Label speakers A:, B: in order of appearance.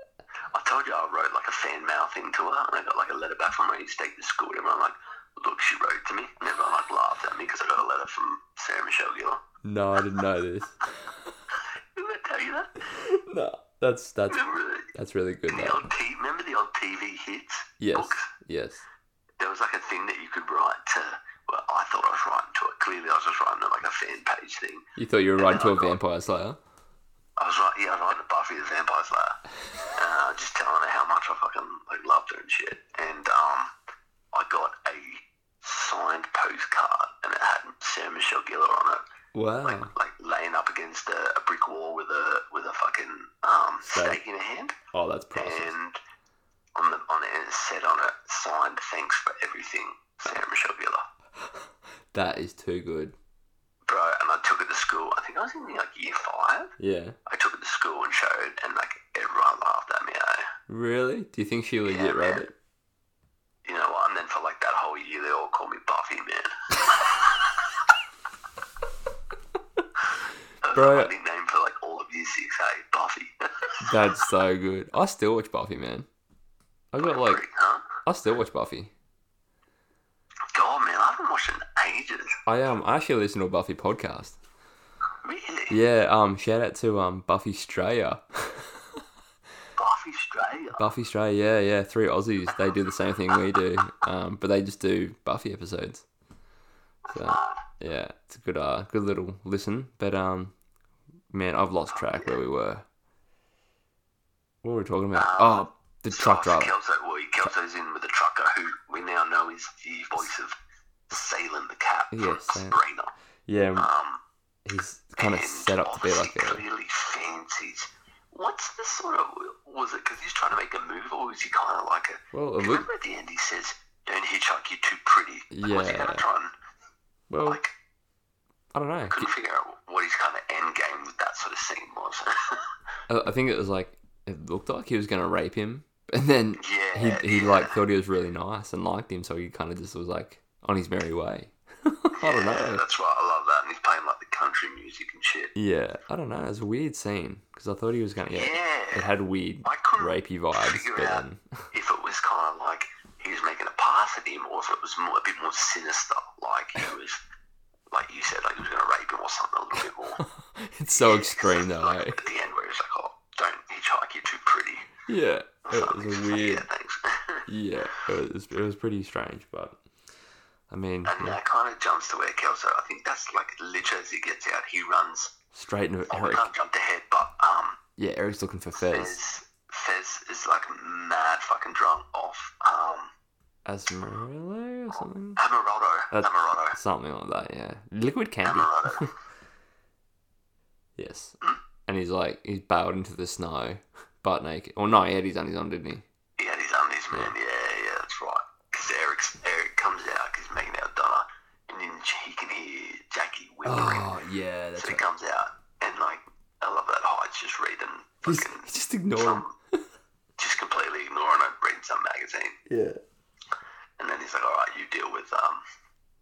A: I told you I wrote like a fan mail thing to her, and I got like a letter back from her. I used to take to school, and everyone like, look, she wrote to me, and everyone like laughed at me because I got a letter from Sarah Michelle Gellar.
B: no, I didn't know this.
A: Did I tell you that?
B: No, that's that's
A: Remember
B: that's really good.
A: the, the
B: Though.
A: old T? Remember the old TV hits?
B: Yes,
A: Books?
B: yes,
A: There was like a thing that you could write to. Well, I thought I was writing to it. Clearly, I was just writing to like a fan page thing.
B: you thought you were riding to a vampire slayer.
A: I was like, yeah, I was writing to Buffy the Vampire Slayer, uh, just telling her how much I fucking like, loved her and shit. And um, I got a signed postcard, and it had Sarah Michelle Gellar on it, like,
B: Wow.
A: like laying up against a, a brick wall with a with a fucking um,
B: So-
A: stake in her hand,
B: Oh, that's priceless.
A: and on the on it, and it said on it, signed, thanks for everything, Sarah Michelle Gellar.
B: That is too good.
A: Bro, and I took it to school. I think I was in like year five.
B: Yeah.
A: I took it to school and showed, and like everyone laughed at me. eh?
B: Really? Do you think she legit
A: Yeah,
B: wrote
A: man.
B: it?
A: you know what? And then for like that whole year, they all called me Buffy, man. That was
B: Bro.
A: my nickname for like all of year six, hey, Buffy.
B: That's so good. I still watch Buffy, man. I got like
A: huh?
B: I still watch Buffy.
A: God, man, I haven't watched it in ages.
B: I um I actually listen to a Buffy podcast.
A: Really?
B: Yeah, um shout out to um Buffy Straya.
A: Buffy Australia.
B: Buffy Straya, yeah, yeah. Three Aussies. They do the same thing we do. Um, but they just do Buffy episodes. So yeah, it's a good uh good little listen. But um man, I've lost track where we were. What were we talking about? Oh, the truck
A: So,
B: driver.
A: Kelso, well, Kelso's in with a trucker who we now know is the voice of Salem the cat from
B: Yes, Salem.
A: Sabrina.
B: Yeah,
A: Um,
B: he's kind of
A: and
B: Mm. set up to be like
A: obviously
B: a
A: clearly fancies. What's the sort of was it? Because he's trying to make a move, or was he kind of like a?
B: well, it look,
A: Remember at the end he says, "Don't hitchhike, you're too pretty." Like, Was he
B: Yeah.
A: going to try and
B: well,
A: like?
B: I don't know.
A: Couldn't figure out what his kind of end game with that sort of scene was.
B: I, I think it was like it looked like he was gonna rape him, and then
A: yeah,
B: he he
A: yeah.
B: like thought he was really nice and liked him, so he kind of just was like on his merry way. I don't
A: Yeah,
B: know.
A: that's why I love that. And he's playing like the country music and shit.
B: Yeah, I don't know. It was a weird scene because I thought he was gonna. Yeah,
A: Yeah.
B: it had weird
A: I couldn't
B: rapey vibes,
A: figure
B: but
A: out
B: then
A: if it was kind of like he was making a pass at him, or if it was more, a bit more sinister, like he was, like you said, like he was going to rape him or something a little bit more.
B: it's so
A: Yeah,
B: extreme though.
A: like,
B: eh?
A: At the end, where he's like, "Oh, don't hitchhike, you're too pretty."
B: Yeah,
A: or
B: it
A: something.
B: was
A: It's
B: a
A: like,
B: weird.
A: Yeah, thanks.
B: Yeah, it was it was pretty strange, but I mean,
A: and
B: yeah,
A: that kind of jumps to where Kelso. I think that's like literally as he gets out, he runs.
B: straight into
A: Oh, we
B: Eric.
A: can't jump ahead, but um,
B: Yeah, Eric's looking for Fez.
A: Fez, Fez is like mad fucking drunk off um
B: Asmarillo or something,
A: Amaroto.
B: That's-
A: Amaroto.
B: something like that. Yeah, liquid candy.
A: Amaroto.
B: Yes, and he's like he's bailed into the snow, butt naked. Or no, he had his undies on, didn't he?
A: He had his undies, man. Yeah, yeah, that's right. Because Eric's Eric comes out, 'cause he's making out Donna, and then he can hear Jackie whimpering.
B: Oh yeah, that's
A: so he
B: right.
A: comes out, and like, I love that Hyde's just reading
B: He's,
A: fucking
B: he just ignored him.
A: some, just completely ignoring it, reading some magazine,
B: Yeah.
A: and then he's like, "All right, you deal with um."